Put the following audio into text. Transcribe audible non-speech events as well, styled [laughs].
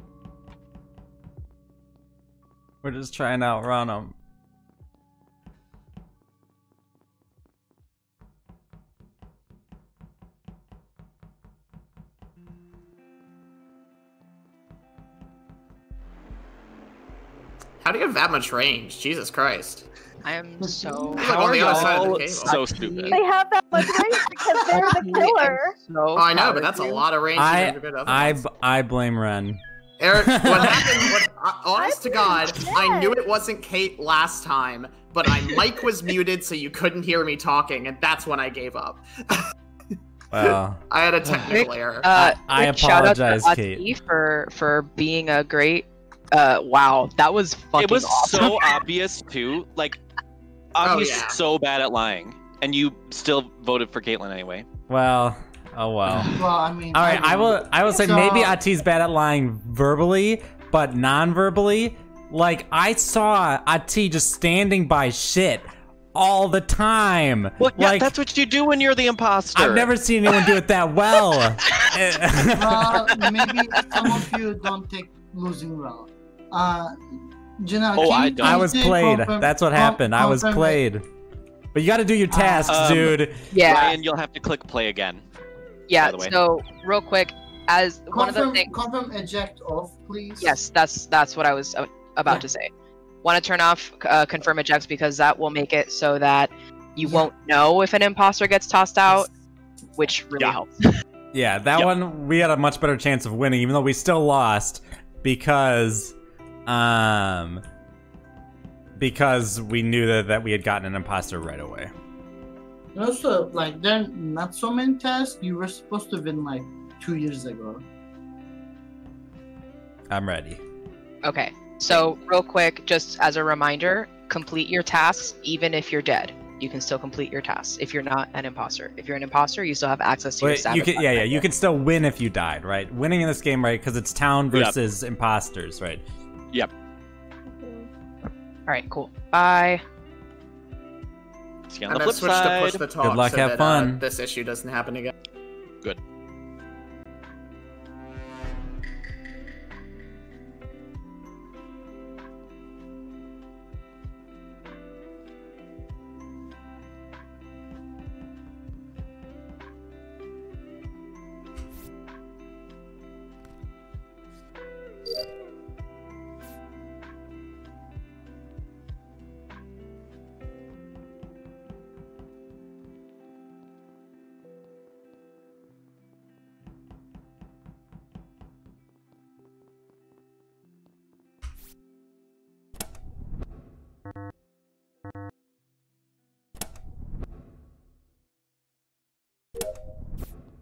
We're just trying to outrun them. How do you have that much range? Jesus Christ. I am so. Like How on are the other side of the y'all table. so stupid? They have that much range because they're the [laughs] killer. So Oh, I know, but that's a lot of range. I compared to other I. I blame Ren. Eric, [laughs] what happened? What, uh, honest to God, blame I knew it wasn't Kate last time, but my [laughs] mic was muted, so you couldn't hear me talking, and that's when I gave up. [laughs] Well, I had a technical error. Uh, I quick shout out to apologize, Kate. for for being a great. Uh, wow, that was fucking it was awesome. so obvious too. Like, Ati's yeah. so bad at lying, and you still voted for Caitlyn anyway. well, oh well. Well, I mean. All right, I will. I will say So- maybe Ati's bad at lying verbally, but non-verbally. Like I saw Ati just standing by shit all the time. Well, yeah, like that's what you do when you're the imposter. I've never seen anyone do it that well. [laughs] Well, maybe some of you don't take losing well. Uh, Janelle, Oh, I don't. I was played. confirm- That's what con- happened. I was played. But you got to do your tasks, Um, dude. yeah, Ryan, you'll have to click play again. Yeah. by the way. So real quick, as one of the Confirm, things. confirm eject off, please. Yes, that's that's what I was uh, about Yeah. to say. Want to turn off uh, confirm ejects because that will make it so that you Yeah. won't know if an imposter gets tossed out, which really Yeah. helps. [laughs] Yeah, that Yep. one we had a much better chance of winning, even though we still lost because, um, because we knew that, that we had gotten an imposter right away. And also, like, there are not so many tasks. You were supposed to win like two years ago. I'm ready. Okay, so real quick, just as a reminder, complete your tasks even if you're dead. You can still complete your tasks if you're not an imposter. If you're an imposter, you still have access to your Wait, you can, yeah, yeah, you can still win if you died, right? Winning in this game, right? Because it's town Yep. versus imposters, right? Yep all right, cool. Bye. See you on and the then flip switch to push side. the talk luck, so have that, fun. Uh, this issue doesn't happen again. Good.